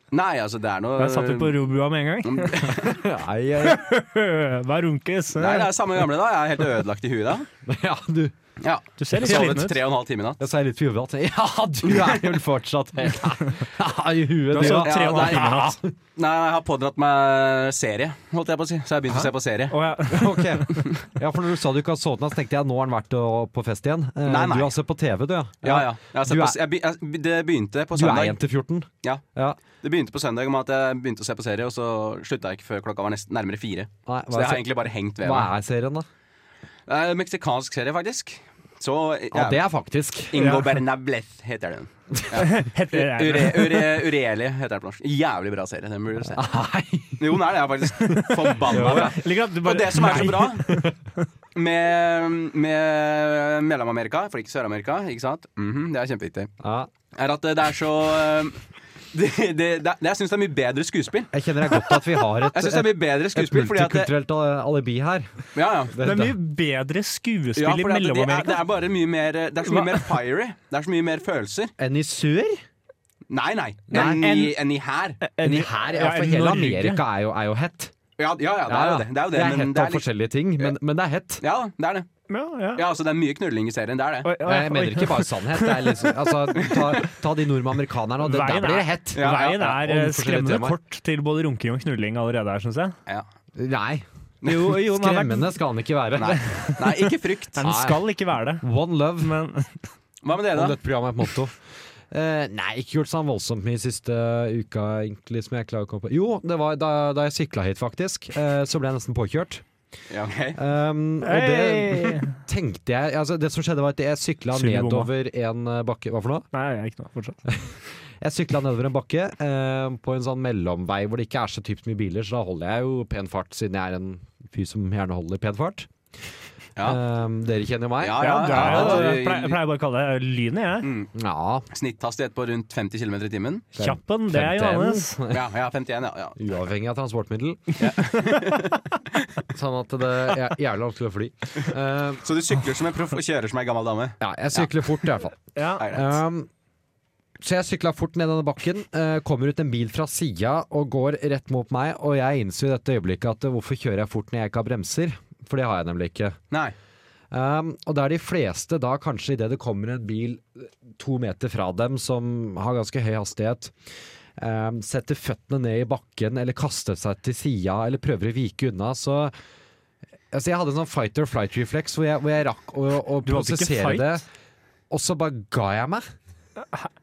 Nei, altså, det er noe Jeg satt jo på robua med en gang. Nei, jeg- Hva runkes? Nei, det er samme gamle, da. Jeg er helt ødelagt i huet da. ja, du. Ja. Du ser litt sliten Sovet ut. tre og en halv time i natt. Jeg sa litt for jovialt. Ja, du er jo fortsatt helt ja, i huet, Du har du. sovet Ja. tre og en halv Ja, time i natt. Nei, jeg har pådratt meg serie, holdt jeg på å si. Så jeg har begynt å se på serie. Å, ja. Ok. Ja, for når du sa du ikke har sovet natt, så tenkte jeg nå har han vært å- på fest igjen. Eh, Nei, nei. Du har sett på TV, du, ja. Ja, ja. Jeg har sett Du på, er- jeg, be- jeg, det begynte på Du er søndag. 1 til 14? Ja. ja. Det begynte på søndag med at jeg begynte å se på serie, og så slutta jeg ikke før klokka var nesten nærmere fire. Nei, Så hva, det har er, egentlig bare hengt ved hva meg. er serien, da? Det er en meksikansk serie, faktisk. Så eh, Ja, det ja. er faktisk. Ingo Ja. Bernableth heter den. Heter jeg Ure, ure, Ureli heter den på norsk. Jævlig bra serie. Den burde du se. Nei. Jo, den er det. Jeg er faktisk forbanna bra. Ligger at du bare- Og det som er så Nei. bra med, med Mellom-Amerika, for ikke Sør-Amerika, ikke sant? Mhm, det er kjempeviktig. Ja, Er at det er så eh, det, det, det, jeg syns det er mye bedre skuespill. jeg kenner det er godt at vi har et, Jeg synes det er et, mye bedre et skuespill fordi at det, multikulturelt al- alibi her. ja, ja. Det er mye bedre skuespill Ja, i fordi at det, er, det Mellom-Amerika. er bare mye mer Det er så mye Hva? mer fiery. Det er så mye mer følelser. Enn i sør? Nei, nei. Nei. Enn i, enn i her. Enn i her? Ja, Ja, for enn hele Norge. Amerika er jo, er jo hett. Ja, ja, ja, det er jo det. Det er jo det, men hett det av er litt, forskjellige ting, men, men det er hett. ja, det er det. Ja, ja. Ja, altså, det er mye knulling i serien. Det er det. Oi, oi, Jeg mener oi. ikke bare sannhet. Det er liksom, altså, ta, ta de nordamerikanerne, og det, der Veien blir er- det hett. Ja, ja, Veien er ja, om eh, forskjellige skremmende temaer. kort til både runking og knulling allerede her, syns jeg. Ja. Nei. Jo, jo, den har vært- Skremmende skal han ikke være. Nei. nei, ikke frykt. Nei, den skal ikke være det. One love, Men Hva med dere, om da? dette programmet er et motto. Eh, nei, ikke gjort sånn voldsomt mye siste uka, egentlig, som jeg klarer å komme på. Jo, det var da, da jeg sykla hit, faktisk, eh, så ble jeg nesten påkjørt. Ja, ok. Um, og det Hei! tenkte jeg altså, Det som skjedde, var at jeg sykla Sykle bomma. nedover en eh, bakke Hva for noe? Nei, jeg er ikke noe fortsatt. Jeg sykla nedover en bakke eh, på en sånn mellomvei hvor det ikke er så typisk mye biler, så da holder jeg jo pen fart, siden jeg er en fyr som gjerne holder pen fart. Ja. Eh, dere kjenner jo meg. Ja, Ja, ja, Altså, det er, jo- ja, du- jeg pleier, jeg pleier bare å kalle det lynet, jeg. Ja, Snitthastighet på rundt 50 km i timen. Kjappen, det er Johannes. Ja, ja 51, ja. ja. Uavhengig av transportmiddel. sånn at det er jævlig vanskelig å fly. Eh, Så du sykler som en proff og kjører som ei gammel dame? ja, jeg sykler fort i hvert fall. Ja. Er det? Um, Så jeg sykla fort ned denne bakken, eh, kommer ut en bil fra sida og går rett mot meg, og jeg innså i dette øyeblikket at eh, hvorfor kjører jeg fort når jeg ikke har bremser? For det har jeg nemlig ikke. Nei. Um, og det er de fleste da kanskje idet det kommer en bil eh, to meter fra dem som har ganske høy hastighet, um, setter føttene ned i bakken eller kaster seg til sida eller prøver å vike unna, så altså Jeg hadde en sånn fight or flight-refleks hvor, jeg- hvor jeg rakk å, å Du hadde ikke prosessere fight? det, og så bare ga jeg meg.